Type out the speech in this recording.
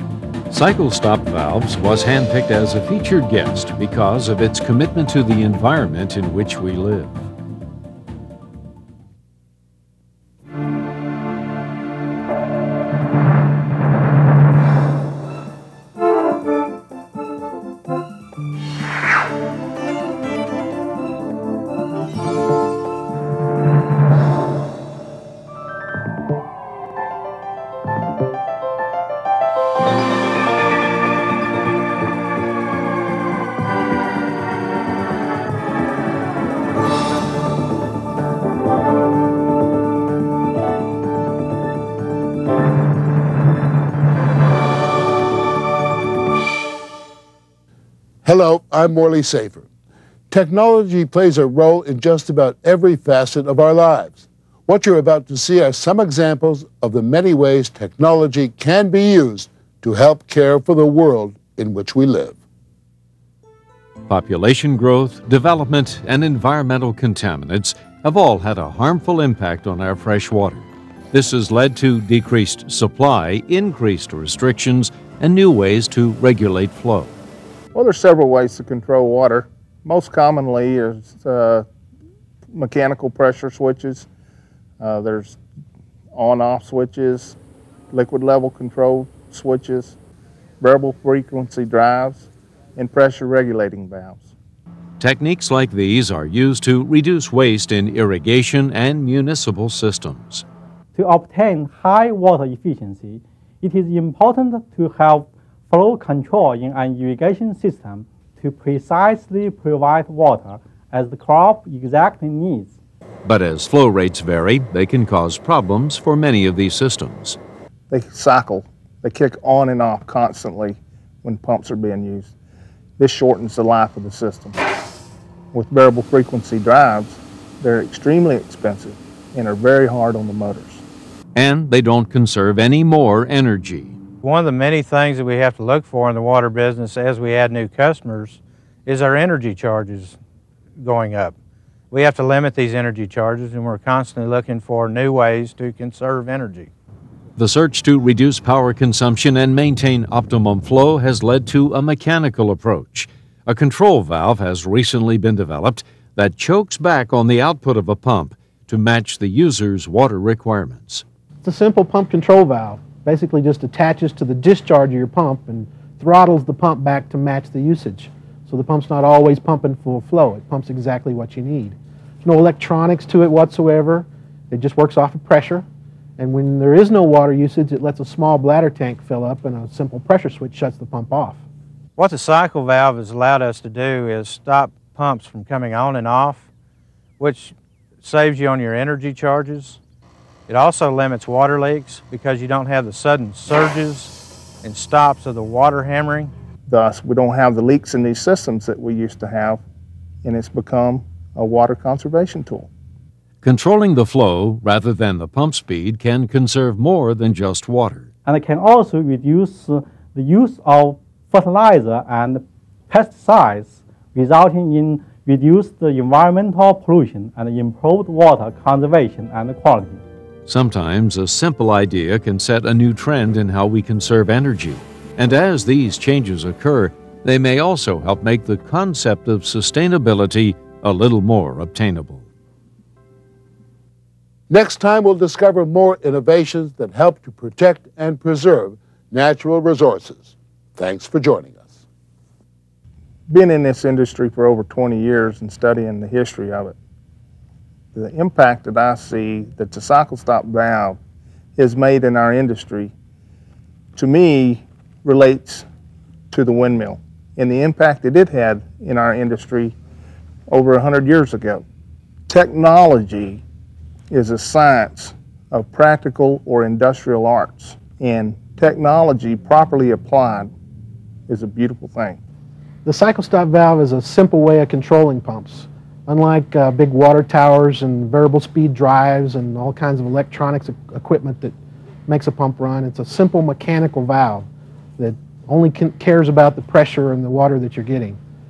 Cycle Stop Valves was handpicked as a featured guest because of its commitment to the environment in which we live. Hello, I'm Morley Safer. Technology plays a role in just about every facet of our lives. What you're about to see are some examples of the many ways technology can be used to help care for the world in which we live. Population growth, development, and environmental contaminants have all had a harmful impact on our fresh water. This has led to decreased supply, increased restrictions, and new ways to regulate flow. Well, there's several ways to control water. Most commonly is uh, mechanical pressure switches. Uh, there's on-off switches, liquid level control switches, variable frequency drives, and pressure regulating valves. Techniques like these are used to reduce waste in irrigation and municipal systems. To obtain high water efficiency, it is important to have flow control in an irrigation system to precisely provide water as the crop exactly needs. But as flow rates vary, they can cause problems for many of these systems. They cycle, they kick on and off constantly when pumps are being used. This shortens the life of the system. With variable frequency drives, they're extremely expensive and are very hard on the motors. And they don't conserve any more energy. One of the many things that we have to look for in the water business as we add new customers is our energy charges going up. We have to limit these energy charges and we're constantly looking for new ways to conserve energy. The search to reduce power consumption and maintain optimum flow has led to a mechanical approach. A control valve has recently been developed that chokes back on the output of a pump to match the user's water requirements. It's a simple pump control valve basically just attaches to the discharge of your pump and throttles the pump back to match the usage. So the pump's not always pumping full flow. It pumps exactly what you need. There's no electronics to it whatsoever. It just works off of pressure. And when there is no water usage, it lets a small bladder tank fill up and a simple pressure switch shuts the pump off. What the cycle valve has allowed us to do is stop pumps from coming on and off, which saves you on your energy charges. It also limits water leaks because you don't have the sudden surges and stops of the water hammering. Thus, we don't have the leaks in these systems that we used to have, and it's become a water conservation tool. Controlling the flow rather than the pump speed can conserve more than just water. And it can also reduce uh, the use of fertilizer and pesticides, resulting in reduced environmental pollution and improved water conservation and quality. Sometimes a simple idea can set a new trend in how we conserve energy. And as these changes occur, they may also help make the concept of sustainability a little more obtainable. Next time, we'll discover more innovations that help to protect and preserve natural resources. Thanks for joining us. Been in this industry for over 20 years and studying the history of it the impact that I see that the cycle stop valve has made in our industry, to me, relates to the windmill and the impact that it had in our industry over 100 years ago. Technology is a science of practical or industrial arts, and technology properly applied is a beautiful thing. The cycle stop valve is a simple way of controlling pumps. Unlike uh, big water towers and variable speed drives and all kinds of electronics equipment that makes a pump run, it's a simple mechanical valve that only cares about the pressure and the water that you're getting.